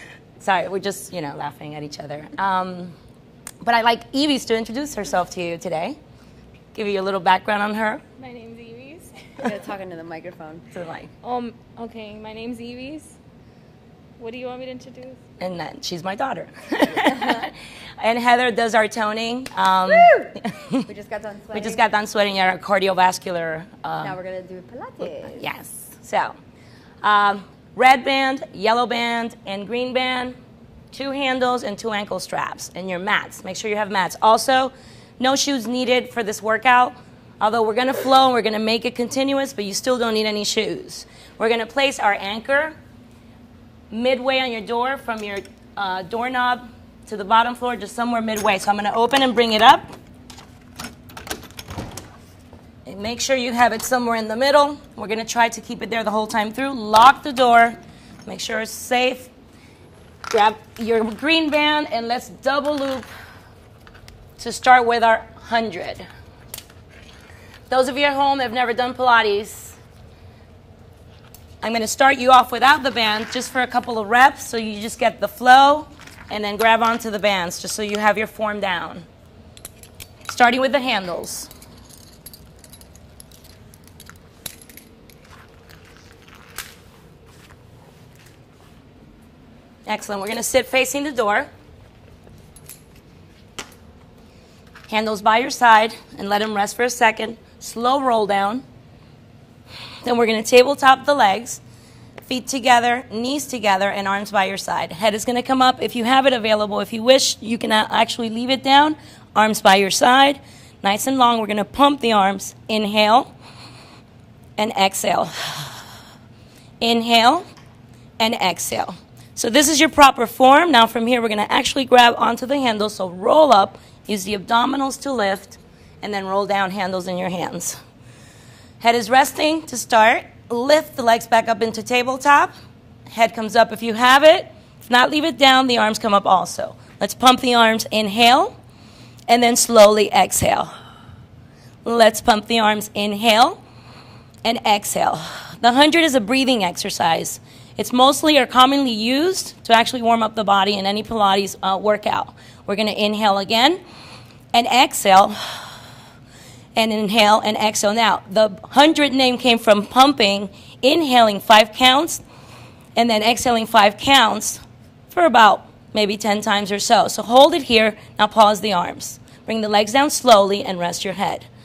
Sorry, we're just you know laughing at each other. Um, but I'd like Evie's to introduce herself to you today. Give you a little background on her. My name's Evie's. Talking to the microphone. To the mic. Um, okay, my name's Evie's. What do you want me to introduce? and then she's my daughter. and Heather does our toning. Um, We just got done sweating. we just got done sweating our cardiovascular. Um, Now we're gonna do Pilates. yes. So, um, red band, yellow band, and green band. Two handles and two ankle straps, and your mats. Make sure you have mats. Also, no shoes needed for this workout. Although we're gonna flow and we're gonna make it continuous, but you still don't need any shoes. We're gonna place our anchor midway on your door from your uh, doorknob to the bottom floor, just somewhere midway. So I'm going to open and bring it up. And make sure you have it somewhere in the middle. We're going to try to keep it there the whole time through. Lock the door. Make sure it's safe. Grab your green band and let's double loop to start with our 100. Those of you at home have never done Pilates, I'm going to start you off without the band just for a couple of reps so you just get the flow and then grab onto the bands just so you have your form down. Starting with the handles. Excellent. We're going to sit facing the door. Handles by your side and let them rest for a second. Slow roll down. Then we're going to tabletop the legs, feet together, knees together, and arms by your side. Head is going to come up. If you have it available, if you wish, you can actually leave it down. Arms by your side, nice and long. We're going to pump the arms. Inhale and exhale. Inhale and exhale. So this is your proper form. Now from here, we're going to actually grab onto the handle. So roll up, use the abdominals to lift, and then roll down handles in your hands. Head is resting to start. Lift the legs back up into tabletop. Head comes up if you have it. If not, leave it down. The arms come up also. Let's pump the arms. Inhale. And then slowly exhale. Let's pump the arms. Inhale. And exhale. The 100 is a breathing exercise. It's mostly or commonly used to actually warm up the body in any Pilates uh, workout. We're going to inhale again and exhale and inhale and exhale. Now, the 100 name came from pumping, inhaling five counts, and then exhaling five counts for about maybe 10 times or so. So hold it here. Now pause the arms. Bring the legs down slowly and rest your head.